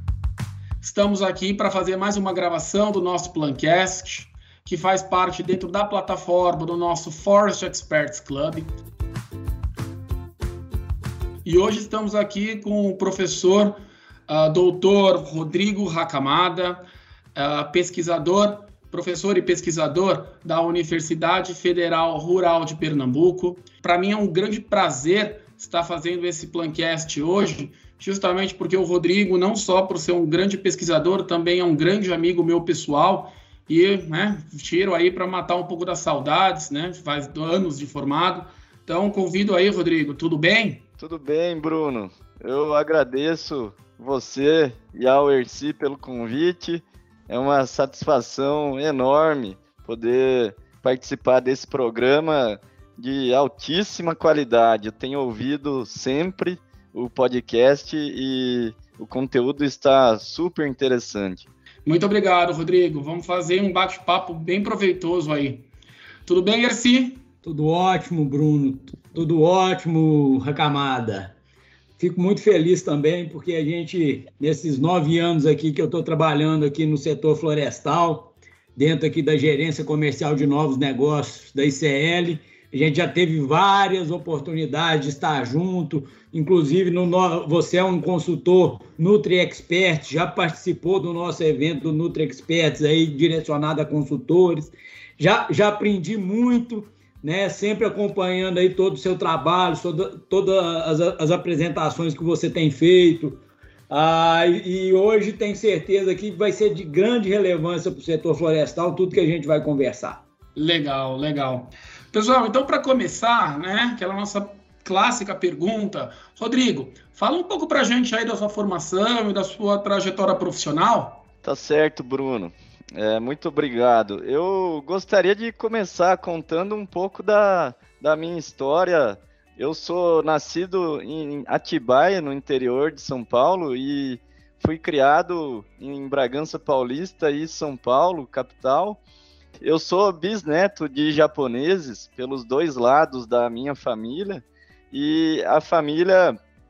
Estamos aqui para fazer mais uma gravação do nosso Plantcast, que faz parte dentro da plataforma do nosso Forest Experts Club. E hoje estamos aqui com o professor uh, Rodrigo Racamada, uh, pesquisador professor e pesquisador da Universidade Federal Rural de Pernambuco. Para mim é um grande prazer estar fazendo esse Plancast hoje, justamente porque o Rodrigo, não só por ser um grande pesquisador, também é um grande amigo meu pessoal e né, tiro aí para matar um pouco das saudades, né? Faz anos de formado. Então, convido aí, Rodrigo, tudo bem? Tudo bem, Bruno. Eu agradeço você e ao Erci pelo convite é uma satisfação enorme poder participar desse programa de altíssima qualidade. Eu tenho ouvido sempre o podcast e o conteúdo está super interessante. Muito obrigado, Rodrigo. Vamos fazer um bate-papo bem proveitoso aí. Tudo bem, Garcia? Tudo ótimo, Bruno. Tudo ótimo, Racamada. Fico muito feliz também, porque a gente, nesses nove anos aqui que eu estou trabalhando aqui no setor florestal, dentro aqui da gerência comercial de novos negócios da ICL, a gente já teve várias oportunidades de estar junto, inclusive no, você é um consultor Nutri Expert, já participou do nosso evento do Nutri Experts aí direcionado a consultores. Já, já aprendi muito né? Sempre acompanhando aí todo o seu trabalho, todas toda as, as, apresentações que você tem feito. Ah, e, e, hoje tenho certeza que vai ser de grande relevância para o setor florestal tudo que a gente vai conversar. Legal, legal. Pessoal, então para começar, né, aquela nossa clássica pergunta, Rodrigo, fala um pouco para a gente aí da sua formação e da sua trajetória profissional. Tá certo, Bruno. É, muito obrigado. Eu gostaria de começar contando um pouco da, da minha história. Eu sou nascido em Atibaia, no interior de São Paulo, e fui criado em Bragança Paulista e São Paulo, capital. Eu sou bisneto de japoneses pelos dois lados da minha família, e a família,